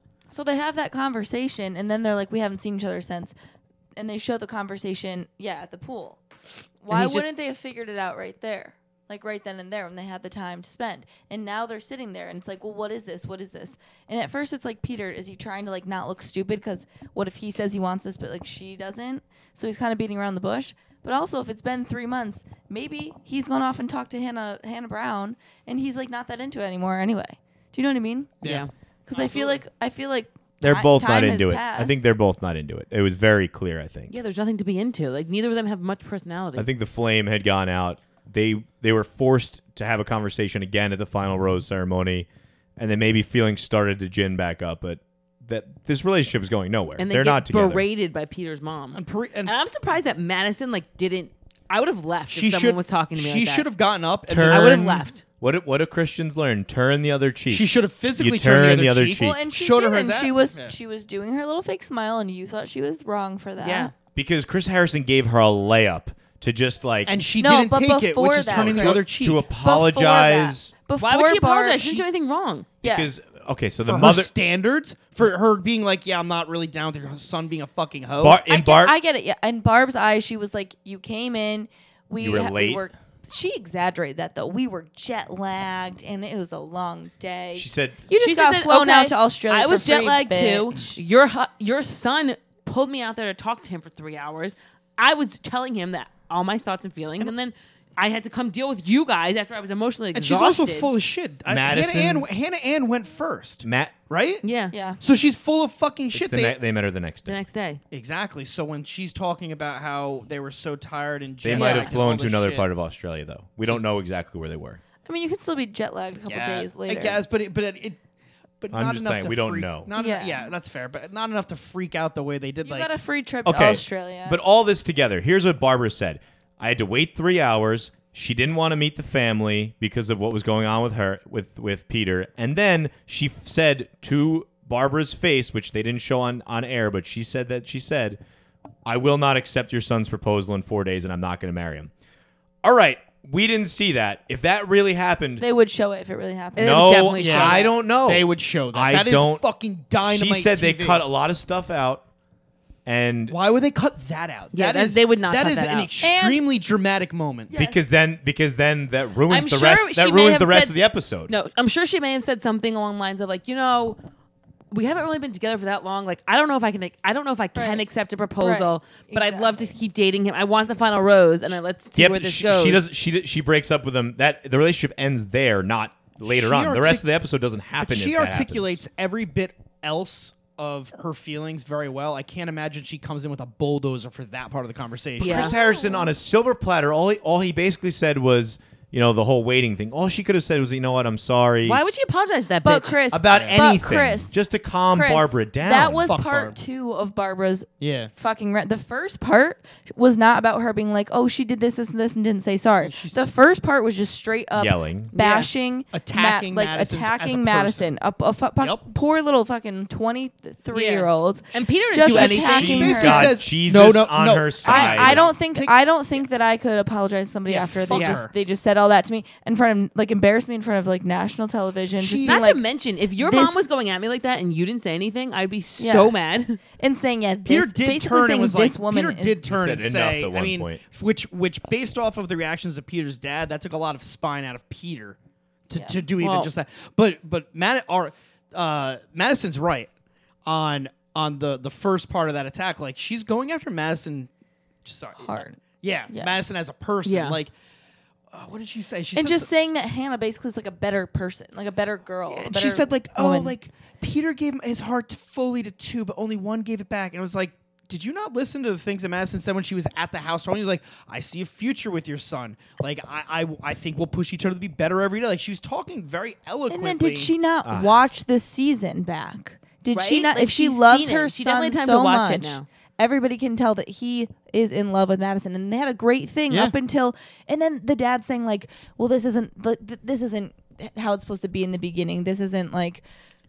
So they have that conversation, and then they're like, "We haven't seen each other since," and they show the conversation, yeah, at the pool. Why he's just- wouldn't they have figured it out right there, like right then and there, when they had the time to spend? And now they're sitting there, and it's like, "Well, what is this? What is this?" And at first, it's like, Peter, is he trying to like not look stupid? Because what if he says he wants this, but like she doesn't? So he's kind of beating around the bush. But also, if it's been three months, maybe he's gone off and talked to Hannah Hannah Brown, and he's like not that into it anymore anyway. Do you know what I mean? Yeah. Because I feel like I feel like they're ti- both time not has into it. I passed. think they're both not into it. It was very clear. I think. Yeah, there's nothing to be into. Like, neither of them have much personality. I think the flame had gone out. They they were forced to have a conversation again at the final rose ceremony, and then maybe feelings started to gin back up. But that this relationship is going nowhere. and they are get not together. berated by Peter's mom. And, Pari- and And I'm surprised that Madison like didn't. I would have left she if someone should, was talking to me. She like that. should have gotten up. And Turn- I would have turned- left. What do, what do Christians learn? Turn the other cheek. She should have physically You turned turn the other cheek. well, and she Showed her didn't. his she ass. was Yeah. she was doing her little fake smile, and you thought she was wrong for that. Yeah. because Chris Harrison gave her a layup to just like and she No, didn't but take it, which before is that, turning the Chris- other cheek. to apologize. Before, that, Why would she Barb, apologize? She didn't do anything wrong. yeah. Because okay, so the for her mother standards, for her being like, "Yeah, I'm not really down with your son being a fucking hoe." Bar- I in get, Barb I get it. Yeah, in Barb's eyes, she was like, "You came in, we You were ha- we late. were- she exaggerated that though. We were jet lagged, and it was a long day. she said "You just She got said that, flown okay, out to Australia. I for was free, jet lagged bitch." too. Your hu- your son pulled me out there to talk to him for three hours. I was telling him that all my thoughts and feelings, and then I had to come deal with you guys after I was emotionally and exhausted. she's also full of shit. I- Madison- Hannah Ann, Hannah Ann went first, Matt. right? Yeah. Yeah, So she's full of fucking shit. It's the They- ne- they met her the next The day. next day, exactly. So when she's talking about how they were so tired and they jet might lagged have and flown all to this another shit. part of Australia though. We don't know exactly where they were. I mean, you could still be jet lagged a couple Yeah, days later. I guess, but it, but it, it- but I'm not just enough saying, to we don't freak- know. Not yeah. Yeah. yeah, that's fair, but not enough to freak out the way they did. You like got a free trip okay. to Australia. But all this together, here's what Barbara said. I had to wait three hours. She didn't want to meet the family because of what was going on with her with with Peter. And then she f- said to Barbara's face, which they didn't show on on air, but she said that she said, "I will not accept your son's proposal in four days, and I'm not going to marry him." All right, we didn't see that. If that really happened, they would show it if it really happened. They would no, definitely show I that. don't know. they would show that. I That is don't- fucking dynamite. She said they TV. cut a lot of stuff out, and Why would they cut that out? Yeah, that that- is they would not That cut is that an out. extremely dramatic moment. Yes. because then because then that ruins I'm the sure rest that she may ruins have the rest said- of the episode. no, I'm sure she may have said something along the lines of like, you know, we haven't really been together for that long. Like, I don't know if I can, I don't know if I can Right. accept a proposal, Right. but I'd love to Exactly. keep dating him. I want the final rose, and I let's see Yep, where this she, goes. she doesn't. She d- she breaks up with him. That the relationship ends there, not later She on. the rest artic- of the episode doesn't But happen. she if that articulates every bit else of her feelings very well. I can't imagine she comes in with a bulldozer for that part of the conversation. Yeah. happens. Chris Harrison on a silver platter. All he, all he basically said was, you know, the whole waiting thing. All she could have said was, you know what, I'm sorry Why would she apologize to that But bitch? Chris, about but anything, Chris, just to calm Chris, Barbara down. That was Fuck part Barb. two of Barbara's Yeah. fucking rant. The first part was not about her being like, "Oh, she did this, this, and this, and didn't say sorry." The first part was just straight up Yelling. bashing, Attacking Ma- like Madison as a attacking person. Madison, a, a fu- fu- Yep. poor little fucking twenty-three-year-old. And Peter didn't just do anything. attacking She's her. got says, Jesus "No, no, on no, I- her side. I, I don't think I don't think that I could apologize to somebody after they fuck just her. they just said all all that to me in front of like embarrassed me in front of like national television. just being Not like to mention, if your this- mom was going at me like that and you didn't say anything, I'd be Yeah. so mad. and saying yeah, Peter this, did basically turn and saying was this like, woman Peter is- did turn said and enough say, at I one mean, point. which which based off of the reactions of Peter's dad, that took a lot of spine out of Peter to, to do even Well- just that. But but Mad- or, uh, Madison's right on on the the first part of that attack. Like she's going after Madison. Sorry, Hard. Yeah, Yeah. Madison as a person. Yeah. Like, uh, what did she say? She and said just so- saying that Hannah basically is like a better person, like a better girl. a And she better said like, oh, woman. like Peter gave his heart to fully to two, but only one gave it back. And it was like, did you not listen to the things that Madison said when she was at the house? Tony, like, I see a future with your son. Like, I, I, I think we'll push each other to be better every day. Like, she was talking very And eloquently. then did she not Ah. watch the season back? Did she Right? not? Like, if she she's loves seen her it. She son definitely has time to so watch it much, now. everybody can tell that he is in love with Madison, and they had a great thing Yeah. up until. And then the dad saying like, "Well, this isn't th- th- this isn't how it's supposed to be in the beginning. This isn't like."